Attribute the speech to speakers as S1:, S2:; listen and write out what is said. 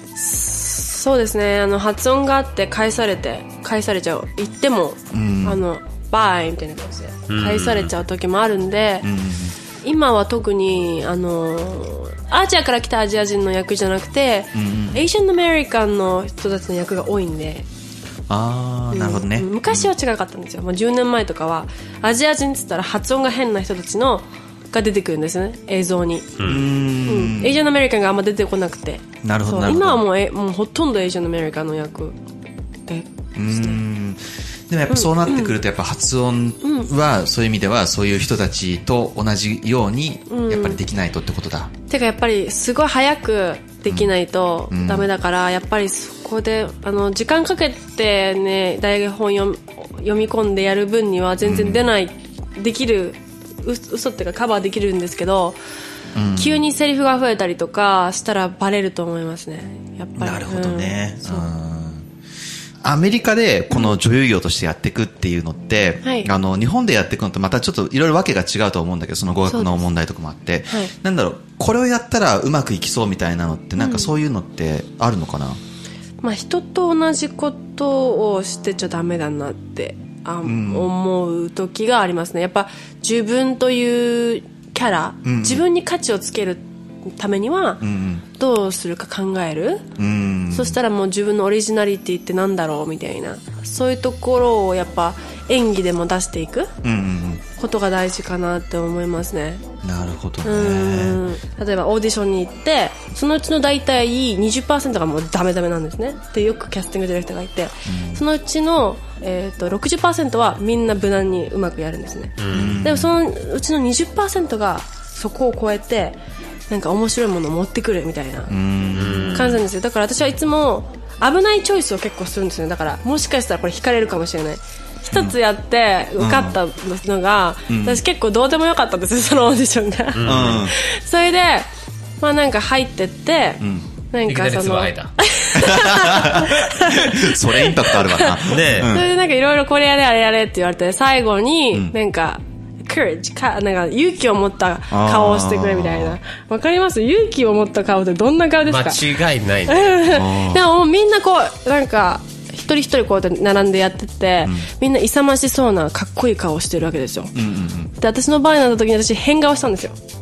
S1: そうですねあの発音があって返されて返されちゃう言っても、あのバイみたいな感じで返されちゃう時もあるんで、今は特にあのアジアから来たアジア人の役じゃなくて、エイシャン・アメリカンの人たちの役が多いんで、
S2: ああなるほどね、
S1: うん昔は違かったんですよもう10年前とかはアジア人っつったら発音が変な人たちのが出てくるんですね映像に、うんエイジアン・アメリカンがあんま出てこなくて
S2: なるほど
S1: そう
S2: なるほど
S1: 今はもうえもうほとんどエイジアン・アメリカンの役で
S2: うんでもやっぱそうなってくるとやっぱ発音はそういう意味ではそういう人たちと同じようにやっぱりできないとってことだ、
S1: てかやっぱりすごい早くできないとダメだから、やっぱりそこであの時間かけてね大本読み読み込んでやる分には全然出ない、できるう嘘っていうかカバーできるんですけど、急にセリフが増えたりとかしたらバレると思いますねやっぱり
S2: なるほどね
S1: うん、
S2: う
S1: そうん
S2: アメリカでこの女優業としてやっていくっていうのって、
S1: はい
S2: あの日本でやっていくのとまたちょっといろいろわけが違うと思うんだけどその語学
S1: そう
S2: の
S1: です
S2: 問題とかもあって、
S1: はい
S2: なんだろうこれをやったらうまくいきそうみたいなのってなんかそういうのってあるのかな、
S1: まあ、人と同じことをしてちゃダメだなってあ、思う時がありますねやっぱ自分というキャラ、自分に価値をつけるためにはどうするか考える、
S2: うん
S1: そしたらもう自分のオリジナリティってなんだろうみたいなそういうところをやっぱ演技でも出していく
S2: うんうん
S1: ことが大事かなって思いますね。
S2: うんなるほどね
S1: うん例えばオーディションに行ってそのうちの大体20%がもうダメダメなんですねでよくキャスティングディレクターがいて、そのうちの、えー、と60%はみんな無難にうまくやるんですね、でもそのうちの20%がそこを超えてなんか面白いものを持ってくるみたいな感じなんですよだから私はいつも危ないチョイスを結構するんですよだからもしかしたらこれ引かれるかもしれない一つやって受かったのが、私結構どうでもよかったんですよそのオーディションが、
S2: うん
S1: それでまあなんか入ってって、なん
S3: いきな
S1: か
S3: り
S1: そ
S3: つ
S1: の
S3: ば吐いた。
S2: それインパクトあるわ な
S3: ね
S1: それでなんかいろいろこれやれあれやれって言われて最後になんか、courage かなんか勇気を持った顔をしてくれみたいなわかります勇気を持った顔ってどんな顔ですか
S3: 間違いないね。
S1: でももうみんなこうなんか一人一人こうやって並んでやってて、みんな勇ましそうなかっこいい顔をしてるわけですよ、で私の場合になった時に私変顔したんですよ